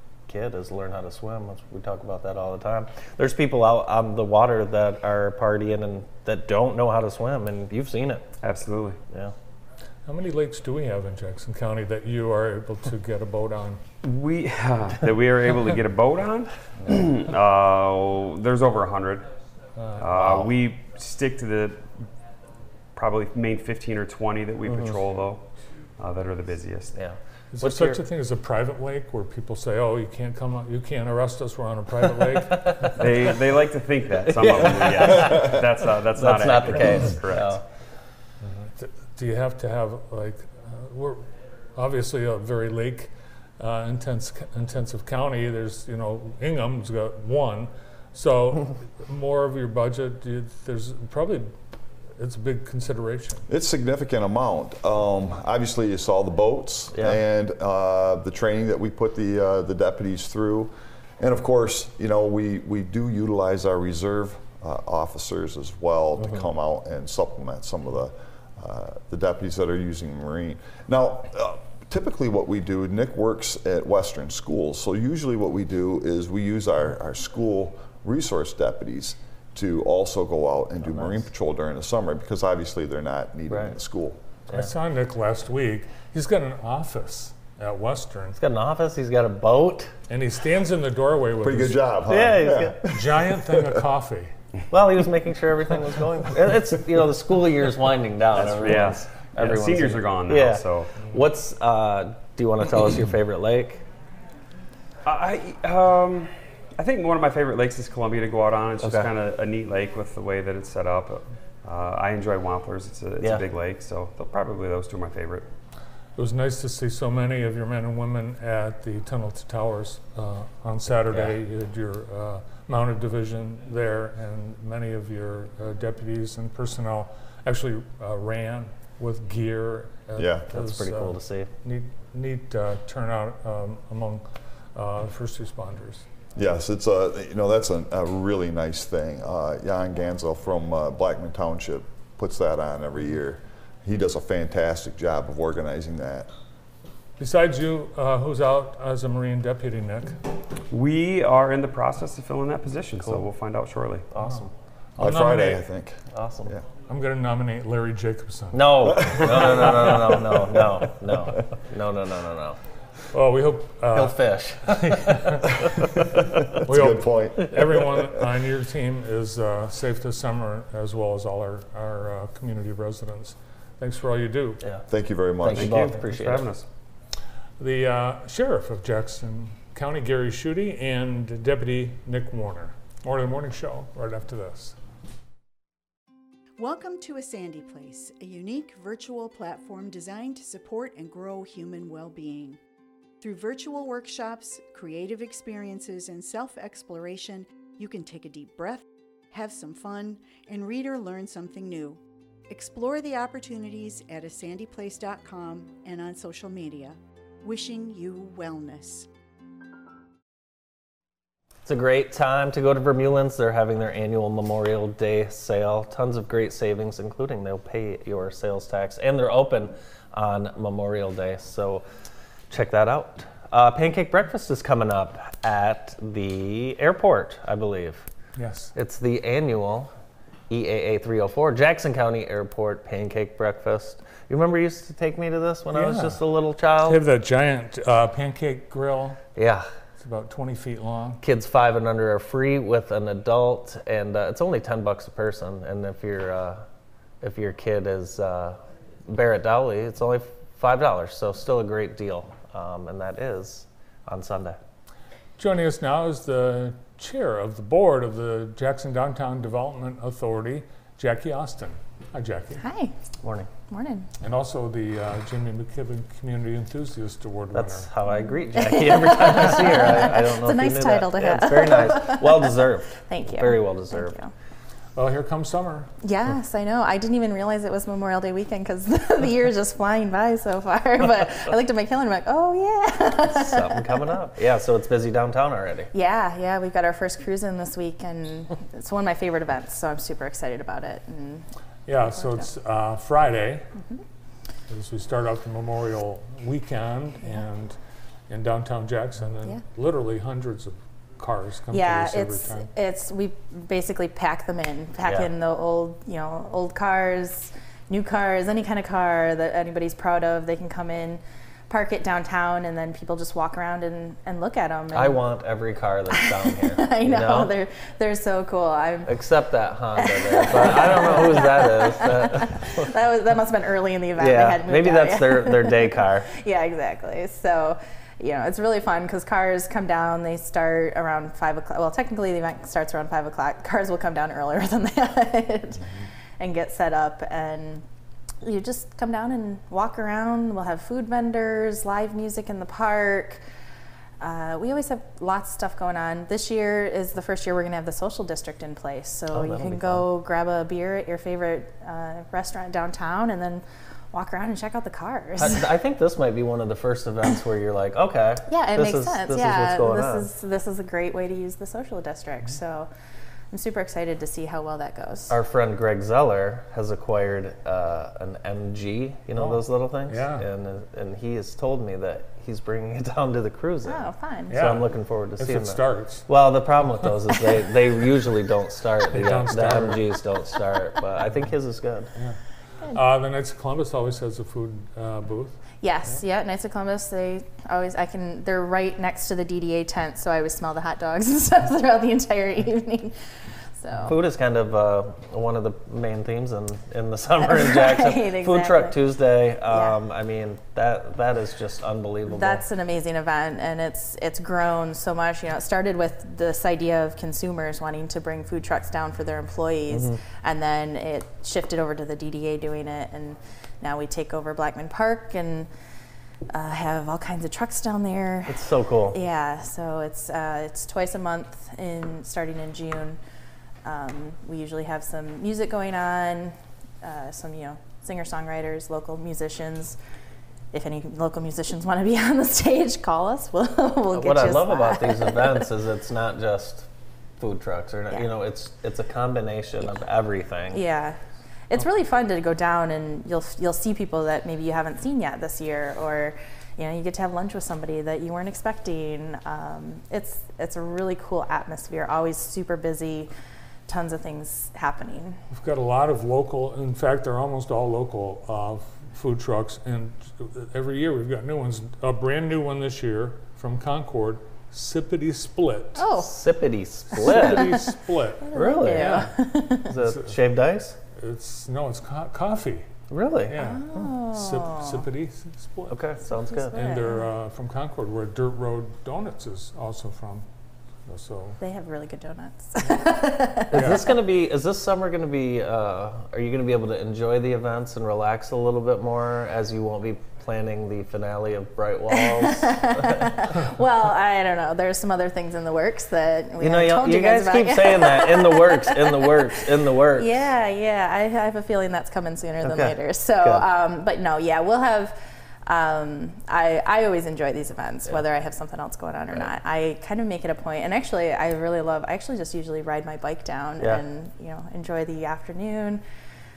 kid is learn how to swim. We talk about that all the time. There's people out on the water that are partying and that don't know how to swim, and you've seen it. Absolutely. Yeah. How many lakes do we have in Jackson County that you are able to get a boat on? We uh, that we are able to get a boat on. uh, there's over a hundred. Uh, wow. We stick to the probably main 15 or 20 that we mm-hmm. patrol though, uh, that are the busiest. Yeah. Is What's there such a thing as a private lake where people say, "Oh, you can't come, on, you can't arrest us. We're on a private lake." they they like to think that some yeah. of them, yes. That's uh, that's, that's not, not the case. Correct. No. Uh, do you have to have like uh, we're obviously a very lake uh, intense intensive county? There's you know Ingham's got one, so more of your budget. You, there's probably it's a big consideration. It's significant amount. Um, obviously, you saw the boats yeah. and uh, the training that we put the uh, the deputies through, and of course, you know we we do utilize our reserve uh, officers as well mm-hmm. to come out and supplement some of the uh, the deputies that are using marine. Now. Uh, typically, what we do, Nick works at Western schools, so usually what we do is we use our, our school resource deputies to also go out and do oh, nice. marine patrol during the summer because obviously they're not needed right. in the school. Yeah. I saw Nick last week. He's got an office at Western. He's got an office. He's got a boat. And he stands in the doorway with pretty good job. Huh? Yeah, yeah. Got giant thing of coffee. Well, he was making sure everything was going. It's you know the school year is winding down. Yes. Yeah. yeah, seniors are gone now. Yeah. So what's? Uh, do you want to tell us your favorite lake? I um. I think one of my favorite lakes is Columbia to go out on. It's just kind of a neat lake with the way that it's set up. Uh, I enjoy Wamplers. It's, a, it's yeah. a big lake, so probably those two are my favorite. It was nice to see so many of your men and women at the Tunnel to Towers uh, on Saturday. Yeah. You had your uh, mounted division there, and many of your uh, deputies and personnel actually uh, ran with gear. yeah, that's pretty cool uh, to see. Neat, neat turnout um, among first responders. Yes, it's a you know that's a, a really nice thing. Uh, Jan Gansel from uh, Blackman Township puts that on every year. He does a fantastic job of organizing that. Besides you, uh, who's out as a Marine deputy, Nick? We are in the process of filling that position, cool. so we'll find out shortly. Awesome. By Friday, I think. Awesome. Yeah. I'm going to nominate Larry Jacobson. No, no, no, no, no, no, no, no, no, no, no, no, no, no. Well, we hope uh, he'll fish. That's a good point. everyone on your team is uh, safe this summer, as well as all our, our uh, community residents. Thanks for all you do. Yeah. Thank you very much. Thank you both. Appreciate Thanks for having us. The uh, sheriff of Jackson County, Gary Schuette, and Deputy Nick Warner. More in the morning show right after this. Welcome to A Sandy Place, a unique virtual platform designed to support and grow human well being. Through virtual workshops, creative experiences, and self exploration, you can take a deep breath, have some fun, and read or learn something new. Explore the opportunities at asandyplace.com and on social media. Wishing you wellness. It's a great time to go to Vermeulen's. They're having their annual Memorial Day sale. Tons of great savings, including they'll pay your sales tax, and they're open on Memorial Day. So check that out. Uh, pancake breakfast is coming up at the airport, I believe. Yes. It's the annual EAA 304 Jackson County Airport Pancake Breakfast. You remember you used to take me to this when I was just a little child? They have that giant uh, pancake grill. Yeah. It's about 20 feet long. kids five and under are free with an adult, and uh, it's only ten bucks a person. And if your uh, if your kid is uh, Barrett Dowley, it's only five dollars. So still a great deal, um, and that is on Sunday. Joining us now is the chair of the board of the Jackson Downtown Development Authority, Jacque Austin. Hi, Jacque. Hi. Morning. Morning. And also the uh, Jamie McKibben Community Enthusiast Award winner. That's winner. how I greet Jacque every time I see her. I, I don't know. It's a if you nice knew title that. to Yeah, have. It's very nice. Well deserved. Thank you. Very well Thank deserved. you. Well, here comes summer. Yes, I know. I didn't even realize it was Memorial Day weekend because the year is just flying by so far. But I looked at my calendar and I'm like, oh, yeah. Something coming up. Yeah. So it's busy downtown already. yeah, yeah. We've got our first cruise in this week, and it's one of my favorite events, so I'm super excited about it. And Yeah, so it's uh, Friday Mm-hmm. as we start out the Memorial Weekend and in downtown Jackson, and Yeah. literally hundreds of cars come yeah, to this every it's time. it's we basically pack them in, pack Yeah. in the old you know old cars, new cars, any kind of car that anybody's proud of. They can come in, park it downtown, and then people just walk around and, and look at them. I want every car that's down here. I you know, they're they're so cool. I'm Except that Honda there, but I don't know whose that is. That- that was that must have been early in the event. they yeah, had moved maybe out, that's yeah. their, their day car. yeah, exactly. So, you know, it's really fun because cars come down. They start around five o'clock. Well, technically, the event starts around five o'clock. Cars will come down earlier than that mm-hmm. and get set up, and you just come down and walk around. We'll have food vendors, live music in the park. Uh, we always have lots of stuff going on. This year is the first year we're going to have the social district in place. So Oh, you can be go grab a beer at your favorite uh, restaurant downtown and then walk around and check out the cars. I, I think this might be one of the first events where you're like, okay, Yeah, it this makes is, sense. This yeah, is what's going this on. is this is a great way to use the social district. So I'm super excited to see how well that goes. Our friend Greg Zeller has acquired uh, an MG, you know Oh, those little things? yeah. And, uh, and he has told me that he's bringing it down to the cruising. oh, fun. Yeah. So I'm looking forward to if seeing it that. starts. Well, the problem with those is they, they usually don't start. They the, don't the start. MGs don't start, but I think his is good. Uh, the Knights of Columbus always has a food uh, booth. Yes, yeah. Knights of Columbus. They always I can. They're right next to the DDA tent, so I always smell the hot dogs and stuff throughout the entire evening. So Food is kind of uh, one of the main themes in, in the summer in Jackson. Right, Food Truck exactly. Tuesday. Yeah. Um, I mean, that that is just unbelievable. That's an amazing event, and it's it's grown so much. You know, it started with this idea of consumers wanting to bring food trucks down for their employees, Mm-hmm. and then it shifted over to the DDA doing it, and now we take over Blackman Park and uh, have all kinds of trucks down there. it's so cool. Yeah, so it's uh, it's twice a month in starting in June. Um, we usually have some music going on, uh, some you know singer songwriters, local musicians. If any local musicians want to be on the stage, call us. We'll, we'll get what you I love about these events is it's not just food trucks or Yeah. you know it's it's a combination of everything. Yeah, it's really fun to go down and you'll you'll see people that maybe you haven't seen yet this year, or you know you get to have lunch with somebody that you weren't expecting. Um, it's it's a really cool atmosphere. Always super busy, tons of things happening. We've got a lot of local, in fact, they're almost all local uh, food trucks, and every year we've got new ones. A brand new one this year from Concord, Sippity Split. Oh, Sippity split. Sippity Split. really? Yeah. Is it shaved ice? It's no, it's co- coffee. Really? Yeah, Sip, Sippity Split. Okay, sounds good. And they're uh, from Concord, where Dirt Road Donuts is also from. So they have really good donuts. Is this going to be? Is this summer going to be? Uh, are you going to be able to enjoy the events and relax a little bit more, as you won't be planning the finale of Bright Walls? Well, I don't know. There's some other things in the works that we you know, haven't you, told you you guys, guys keep yet. saying that in the works, in the works, in the works. Yeah, yeah. I, I have a feeling that's coming sooner than later. So, um, but no, yeah, we'll have. Um, I, I always enjoy these events, whether I have something else going on or not. I kind of make it a point, and actually, I really love. I actually just usually ride my bike down Yeah. and you know enjoy the afternoon,